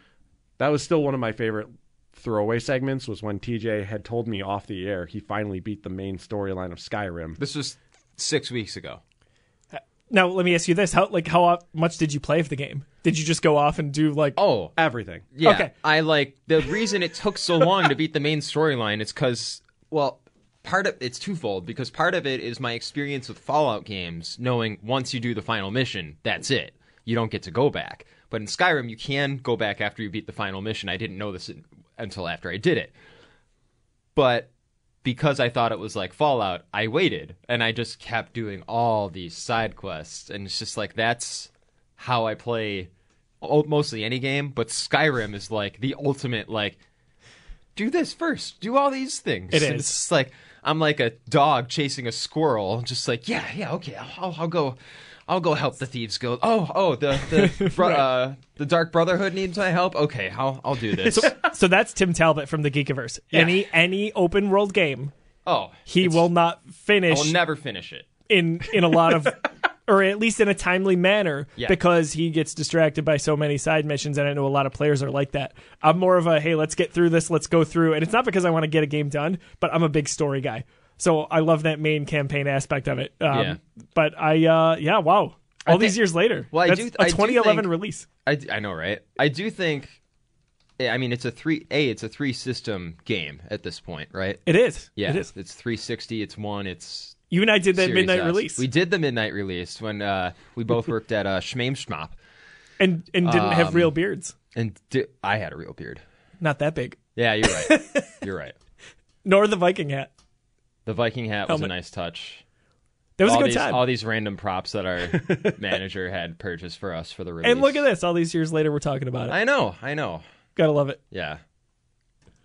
that was still one of my favorite throwaway segments. Was when TJ had told me off the air he finally beat the main storyline of Skyrim. This was six weeks ago. Now let me ask you this: How like how o- much did you play of the game? Did you just go off and do like? Oh, Everything. Yeah, Okay. I like the reason it took so long to beat the main storyline is because well, part of it's twofold because part of it is my experience with Fallout games, knowing once you do the final mission, that's it. You don't get to go back. But in Skyrim, you can go back after you beat the final mission. I didn't know this until after I did it. But because I thought it was like Fallout, I waited and I just kept doing all these side quests, and it's just like that's how I play o- mostly any game. But Skyrim is like the ultimate like do this first, do all these things. It And is. It's just like I'm like a dog chasing a squirrel, just like yeah, yeah, okay, I'll, I'll, I'll go. I'll go help the thieves go. Oh, oh, the the bro- uh, the Dark Brotherhood needs my help. Okay, I'll I'll do this. So that's Tim Talbot from the Geekiverse. Any any open world game, oh, he it's- will not I finish will never finish it. in in a lot of. Or at least in a timely manner, Yeah. because he gets distracted by so many side missions, and I know a lot of players are like that. I'm more of a hey, let's get through this, let's go through, and it's not because I want to get a game done, but I'm a big story guy, so I love that main campaign aspect of it. Um, Yeah. But I, uh, yeah, wow, all these think- years later, Well, I that's do- a I do 2011 think- release. I, d- I know, right? I do think. I mean, it's a three. A, it's a three system game at this point, right? It is. Yeah, It is. It's 360. It's one. It's You and I did that Series midnight S. release We did the midnight release when uh, we both worked at uh, Schmame Schmop, and and didn't Um, have real beards. and di- I had a real beard. Not that big. Yeah, you're right. you're right. Nor the Viking hat. The Viking hat was a Helmet. nice touch. That was all a good these time. all these random props that our manager had purchased for us for the release. and look at this. All these years later, we're talking about it. I know. I know. Gotta love it. Yeah.